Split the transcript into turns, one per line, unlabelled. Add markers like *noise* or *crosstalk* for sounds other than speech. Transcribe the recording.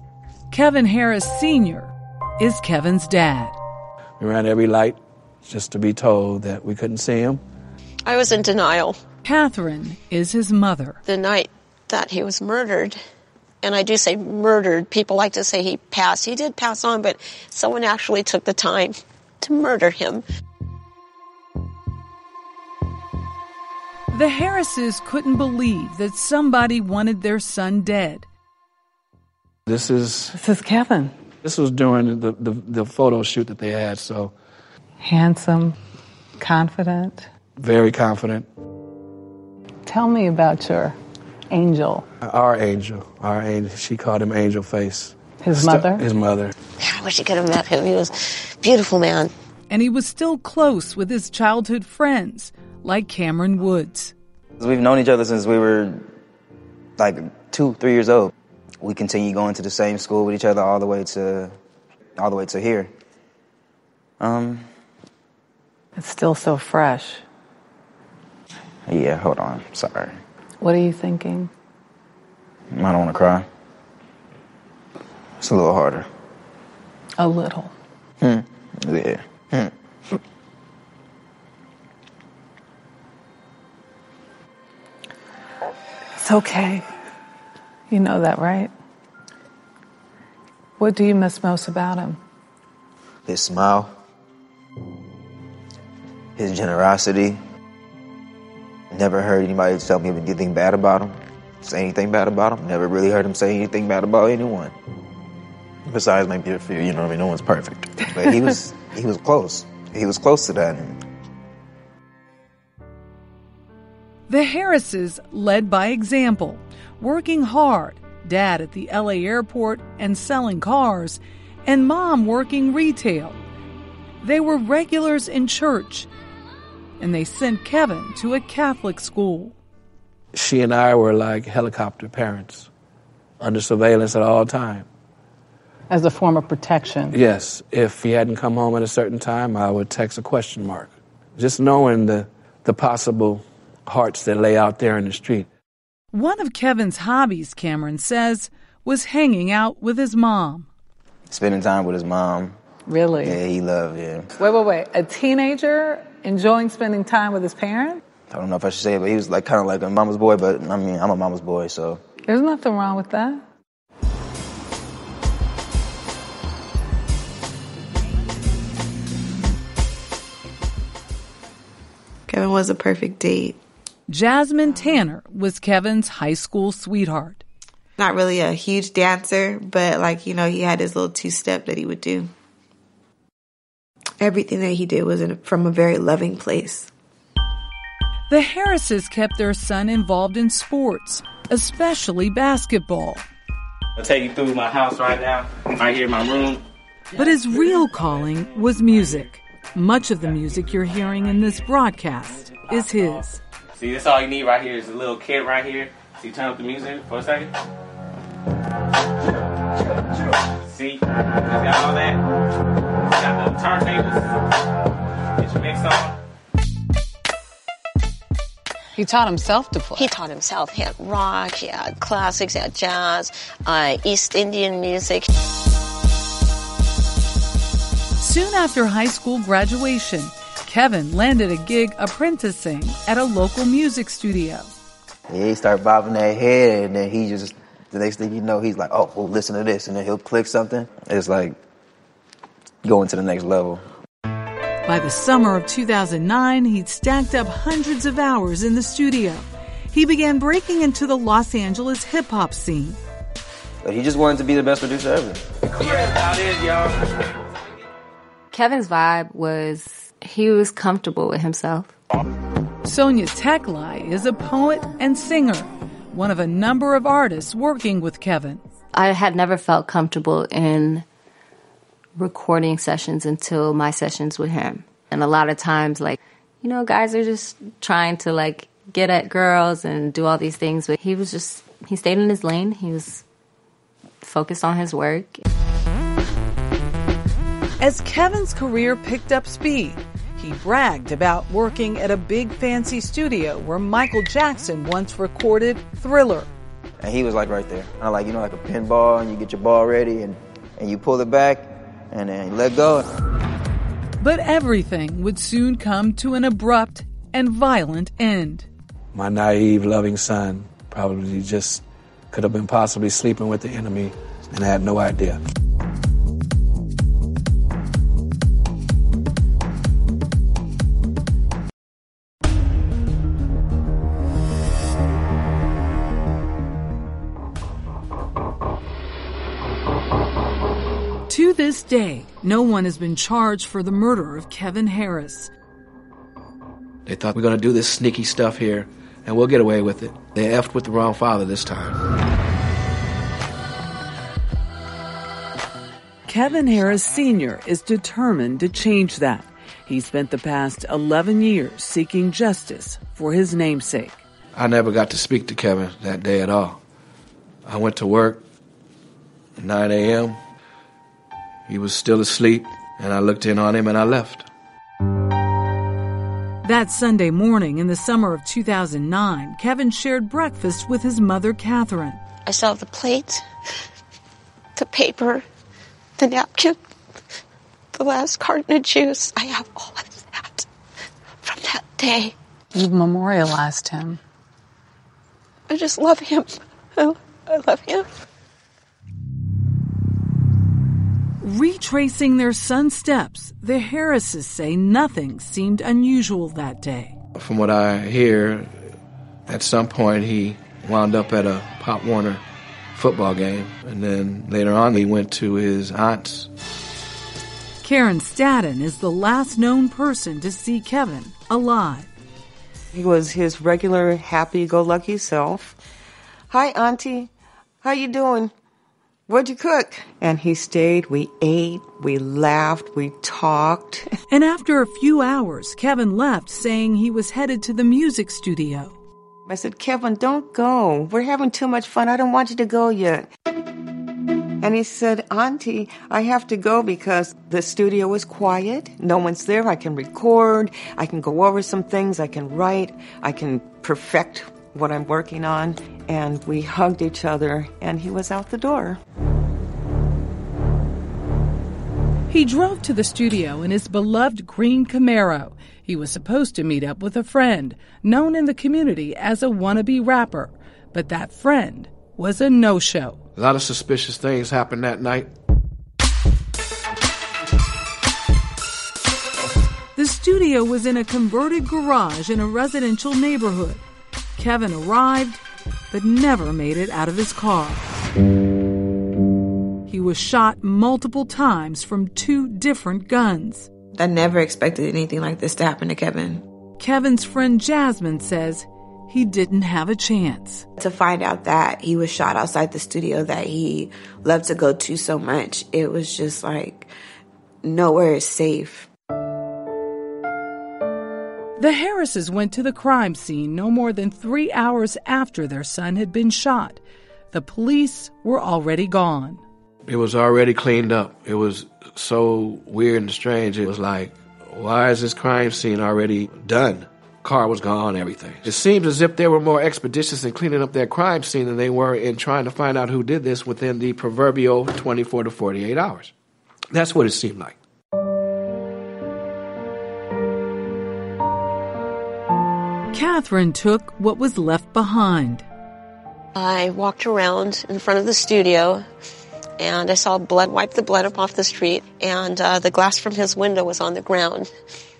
Kevin Harris Sr. is Kevin's dad.
We ran every light just to be told that we couldn't see him.
I was in denial
Catherine is his mother.
the night that he was murdered. And I do say murdered. People like to say he passed. He did pass on, but someone actually took the time to murder him.
The Harrises couldn't believe that somebody wanted their son dead.
This is
This is Kevin.
this was during the, the, the photo shoot that they had, so
Handsome, confident.
very confident.
Tell me about your angel.
Our angel, our angel. She called him Angel Face.
His
Stu-
mother?
His mother.
I wish you could have met him. He was a beautiful man.
And he was still close with his childhood friends, like Cameron Woods.
We've known each other since we were like two, three years old. We continue going to the same school with each other all the way to all the way to here. Um,
It's still so fresh.
yeah, hold on. Sorry.
What are you thinking?
I don't want to cry. It's a little harder.
A little. Hmm.
Yeah. Hmm.
It's okay. You know that, right? What do you miss most about him?
His smile, his generosity. Never heard anybody tell me anything bad about him, say anything bad about him. Never really heard him say anything bad about anyone. Besides maybe a few, you know, I mean, no one's perfect. But he was, he was close. He was close to that. And
The Harrises led by example, working hard, dad at the LA airport and selling cars, and mom working retail. They were regulars in church, and they sent Kevin to a Catholic school.
She and I were like helicopter parents, under surveillance at all time.
As a form of protection.
Yes, if he hadn't come home at a certain time, I would text a question mark. Just knowing the, the possible hearts that lay out there in the street.
One of Kevin's hobbies, Cameron says, was hanging out with his mom.
spending time with his mom.
Really?
Yeah, he loved, yeah.
Wait, wait, wait. A teenager enjoying spending time with his parents?
I don't know if I should say it, but he was like kind of like a mama's boy, but I mean, I'm a mama's boy, so.
There's nothing wrong with that.
Kevin was a perfect date.
Jasmine Tanner was Kevin's high school sweetheart.
Not really a huge dancer, but like, you know, he had his little two step that he would do. Everything that he did was in, from a very loving place.
The Harrises kept their son involved in sports, especially basketball.
I'll take you through my house right now. Right here in my room.
But his real calling was music. Much of the music you're hearing in this broadcast is his.
See, that's all you need right here is a little kit right here. See, turn up the music for a second. See, you got all that. Got the turntables. Get your mix on.
He taught himself to play.
He taught himself. He had rock, he had classics, he had jazz, uh, East Indian music.
Soon after high school graduation, Kevin landed a gig apprenticing at a local music studio.
Yeah, he started bobbing that head, and then he just, the next thing you know, he's like, oh, well, listen to this. And then he'll click something. It's like going to the next level.
By the summer of 2009, he'd stacked up hundreds of hours in the studio. He began breaking into the Los Angeles hip hop scene.
But he just wanted to be the best producer ever.
Yeah, that's it, y'all.
Kevin's vibe was he was comfortable with himself.
Sonia Teklai is a poet and singer, one of a number of artists working with Kevin.
I had never felt comfortable in recording sessions until my sessions with him. And a lot of times, like, you know, guys are just trying to like get at girls and do all these things, but he was just, he stayed in his lane. He was focused on his work.
As Kevin's career picked up speed, he bragged about working at a big fancy studio where Michael Jackson once recorded Thriller.
And he was like right there. Kind of like, you know, like a pinball, and you get your ball ready, and, and you pull it back, and then you let go.
But everything would soon come to an abrupt and violent end.
My naive, loving son probably just could have been possibly sleeping with the enemy and had no idea.
This day, no one has been charged for the murder of Kevin Harris.
They thought we're gonna do this sneaky stuff here and we'll get away with it. They effed with the wrong father this time.
Kevin Harris Sr. is determined to change that. He spent the past 11 years seeking justice for his namesake.
I never got to speak to Kevin that day at all. I went to work at 9 a.m. He was still asleep, and I looked in on him and I left.
That Sunday morning in the summer of 2009, Kevin shared breakfast with his mother, Catherine.
I saw the plate, the paper, the napkin, the last carton of juice. I have all of that from that day.
You've memorialized him.
I just love him. I I love him.
Retracing their son's steps, the Harrises say nothing seemed unusual that day.
From what I hear, at some point he wound up at a Pop Warner football game, and then later on he went to his aunt's.
Karen Staden is the last known person to see Kevin alive.
He was his regular happy-go-lucky self. Hi, Auntie. How you doing? What'd you cook? And he stayed. We ate. We laughed. We talked. *laughs*
And after a few hours, Kevin left saying he was headed to the music studio.
I said, Kevin, don't go. We're having too much fun. I don't want you to go yet. And he said, Auntie, I have to go because the studio is quiet. No one's there. I can record. I can go over some things. I can write. I can perfect what I'm working on. And we hugged each other, and he was out the door.
He drove to the studio in his beloved green Camaro. He was supposed to meet up with a friend, known in the community as a wannabe rapper. But that friend was a no show.
A lot of suspicious things happened that night.
The studio was in a converted garage in a residential neighborhood. Kevin arrived, but never made it out of his car. He was shot multiple times from two different guns.
I never expected anything like this to happen to Kevin.
Kevin's friend Jasmine says he didn't have a chance.
To find out that he was shot outside the studio that he loved to go to so much, it was just like nowhere is safe.
The Harrises went to the crime scene no more than three hours after their son had been shot. The police were already gone.
It was already cleaned up. It was so weird and strange. It was like, why is this crime scene already done? Car was gone, everything. It seems as if they were more expeditious in cleaning up their crime scene than they were in trying to find out who did this within the proverbial 24 to 48 hours. That's what it seemed like.
Catherine took what was left behind.
I walked around in front of the studio and I saw blood wipe the blood up off the street and uh, the glass from his window was on the ground.